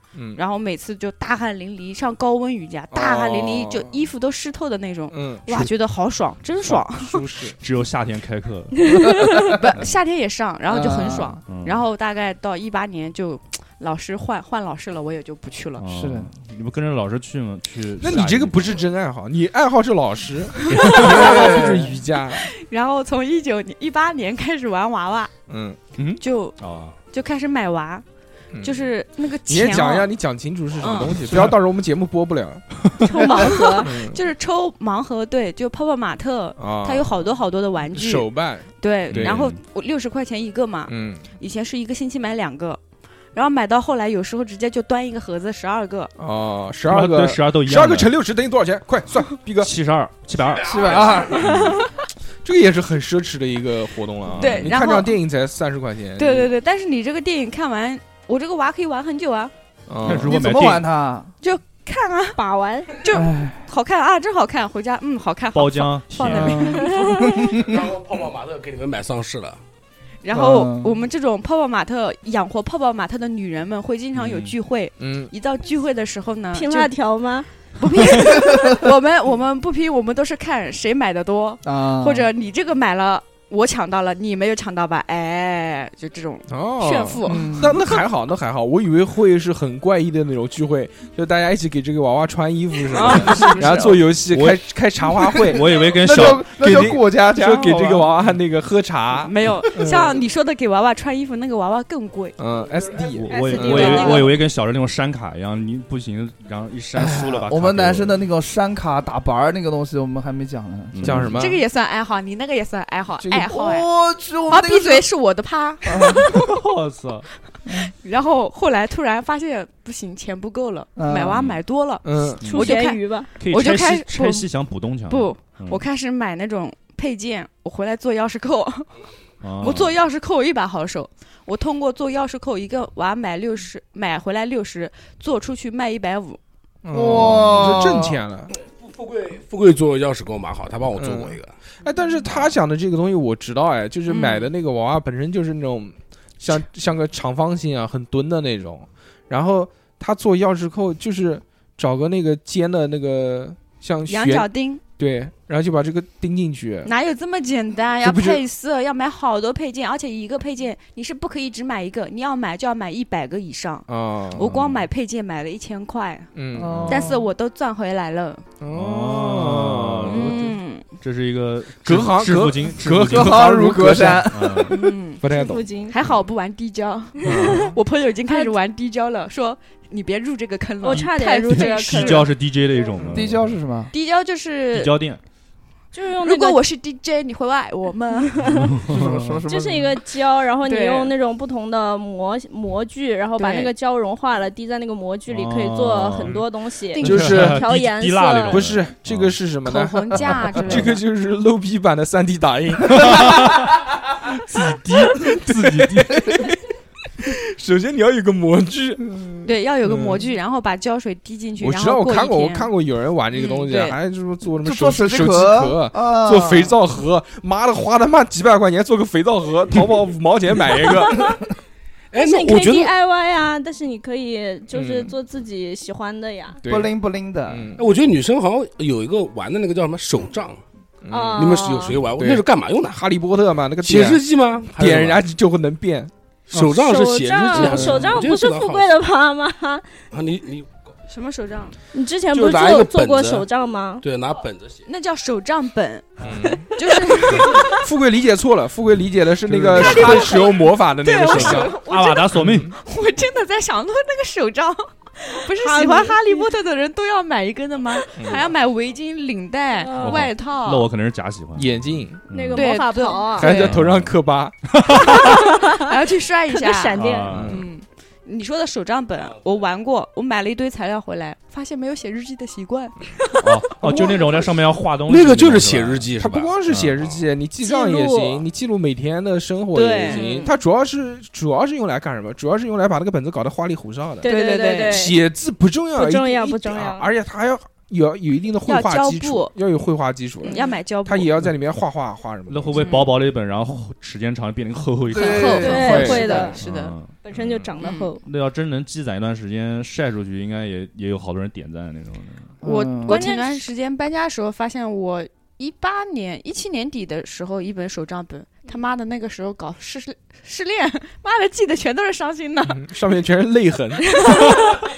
嗯，然后每次就大汗淋漓上高温瑜伽，大汗淋漓就衣服都湿透的那种，哦嗯，哇，觉得好爽，真爽，舒适。只有夏天开 课，不夏天也上，然后就很爽，嗯然后大概到一八年就老师换换老师了，我也就不去了。哦是的，你不跟着老师去吗？去。那你这个不是真爱好，你爱好是 老师， 你爱好就是瑜伽。哎然后从一九一八年开始玩娃娃，嗯，就啊？哦就开始买娃，嗯就是那个你也钱、讲一下，啊，你讲清楚是什么嗯东西，不要到时候我们节目播不了。抽盲盒， 嗯就是抽盲盒，对，就泡泡玛特，啊，它有好多好多的玩具，手办，对，对然后我六十块钱一个嘛，嗯，以前是一个星期买两个，然后买到后来有时候直接就端一个盒子十二个，哦，十二个对，十二都一样。十二个乘六十等于多少钱？快算，逼哥，七十二，七百二。是吧？啊， 这个也是很奢侈的一个活动了啊。对你然看后这场电影才三十块钱。对对对，但是你这个电影看完，我这个娃可以玩很久啊，啊，那如你果怎买么电玩影啊它？看啊，把玩，就哎，好看啊，真好看，回家嗯好看，好包放浆放在甜，那边。啊 然后泡泡玛特给你们买丧尸了，然后嗯我们这种泡泡玛特养活泡泡玛特的女人们会经常有嗯聚会，嗯，一到聚会的时候呢，拼就 辣条吗？不拼，我们我们不拼，我们都是看谁买的多，啊，或者你这个买了。我抢到了，你没有抢到吧？哎，就这种哦，炫富，嗯那那还好，那还好，我以为会是很怪异的那种聚会，就大家一起给这个娃娃穿衣服什么啊的，然后做游戏，我，开开茶话会我以为跟那小叫那给叫这过家家，说给这个好吧娃娃那个喝茶， 没有嗯像你说的给娃娃穿衣服，那个娃娃更贵。嗯，SD，我我以 SD 我以的为那个我以为跟小时候那种删卡一样，你不行，然后一删输 了吧。我们男生的的那个山卡打板儿那个东西，我们还没讲呢。讲什么？这个也算爱好，你那个也算爱好这，个爱好哎。我去，我啊，们那个闭嘴，时是我的趴。么？我操！然后后来突然发现不行，钱不够了，嗯买娃买多了，嗯，出咸鱼吧，可以我就拆西开始拆不西墙补东墙。不，嗯，我开始买那种配件，我回来做钥匙扣。啊 我做钥匙扣一把好手，我通过做钥匙扣一个娃买六十，买回来六十，做出去卖一百五。哦哇这挣钱了。富贵富贵做钥匙给我蛮好，他帮我做过一个，嗯哎，但是他讲的这个东西我知道，哎，嗯就是买的那个娃娃本身就是那种 像像个长方形啊，很蹲的那种，然后他做钥匙扣就是找个那个尖的那个像嗯羊旋角钉对，然后就把这个钉进去。哪有这么简单？这要不就配色，要买好多配件，而且一个配件你是不可以只买一个，你要买就要买一百个以上。啊，我光买配件买了一千块，嗯，哦但是我都赚回 来了。哦嗯这是一个隔致富行致隔富经，致隔富经隔行如隔山。嗯嗯，不太富懂。嗯金。还好我不玩滴胶， 我朋友已经开始玩滴胶了，说你别入这个坑了。我差 太点入这个滴坑，胶是 DJ 的一种吗？候地胶是什么？滴胶就是滴，胶店，就是用那如果个我是 DJ，你会爱我吗？是什么什么什么？就是一个胶，然后你对用那种不同的模模具，然后把对那个胶融化了，滴在那个模具哦里，可以做很多东西，定就是调颜色啊滴蜡那种，哦不是这个是什么口呢？红 架之类的。这个就是露逼版的三 D 打印。滴 自己滴。首先你要有个模具，对，要有个模嗯具，然后把胶水滴进去，我然知道，后我过看过，一我天看过有人玩这个东西，嗯对还就是说做什么就做手机手机手机壳壳、，啊做肥皂盒，妈的花他妈几百块钱做个肥皂盒，淘宝五毛钱买一个， 哎，但是那你我可以觉得 DIY 啊，但是你可以就是嗯做自己喜欢的呀。对不，灵不灵的，嗯哎，我觉得女生好像有一个玩的那个叫什么手杖，嗯，啊你们是有谁玩过？对那是干嘛用的？哈利波特嘛，那个写点日记吗？还是什点么人家就会能变， 手杖是写日记手啊，杖，哦手杖我觉得不是手杖富好贵的妈妈。啊！你你什么手杖？你之前就不是拿一个做做过本子手杖吗？对拿本子写，那叫手账本，嗯就是富贵理解错了，富贵理解的是那个就是会使用魔法的那对个我手啊手杖，，我阿瓦真的达索命， 我真的在想，那那个手杖， 不是哈喜欢利哈利波特的人都要买一根的吗？嗯还要买围巾、领带、哦嗯外套。那我可能是假喜欢。眼镜，那嗯个哦对魔法对袍啊，还要在头上刻疤， 还要去摔一刻下个。闪电。啊嗯嗯，你说的手账本，我玩过，我买了一堆材料回来，发现没有写日记的习惯。哦哦，就那种在上面要 画东西，那个就是写日，记是它吧哦不？光是写日记，你记账也记录行，你记录每天的生活也对行。嗯它主要是主要是用来干什么？主要是用来把那个本子搞得花里胡哨的。对对对对对写字不重要，不重要一定不重要啊而且他还要有有一定的绘画基要胶础布，要有绘画基础嗯的，要买胶布他，也要在里面画画画什么的。那会不会薄薄的一本，然后时间长了变成厚厚一对沓很对厚，对很厚对会是的是的。嗯本身就长得厚，那要真能积攒一段时间晒出去，应该也也有好多人点赞的那种。我嗯我前段时间搬家的时候，发现我一八年、一七年底的时候，一本手账本，他妈的那个时候搞失失恋，妈的记得全都是伤心的， 嗯上面全是泪痕。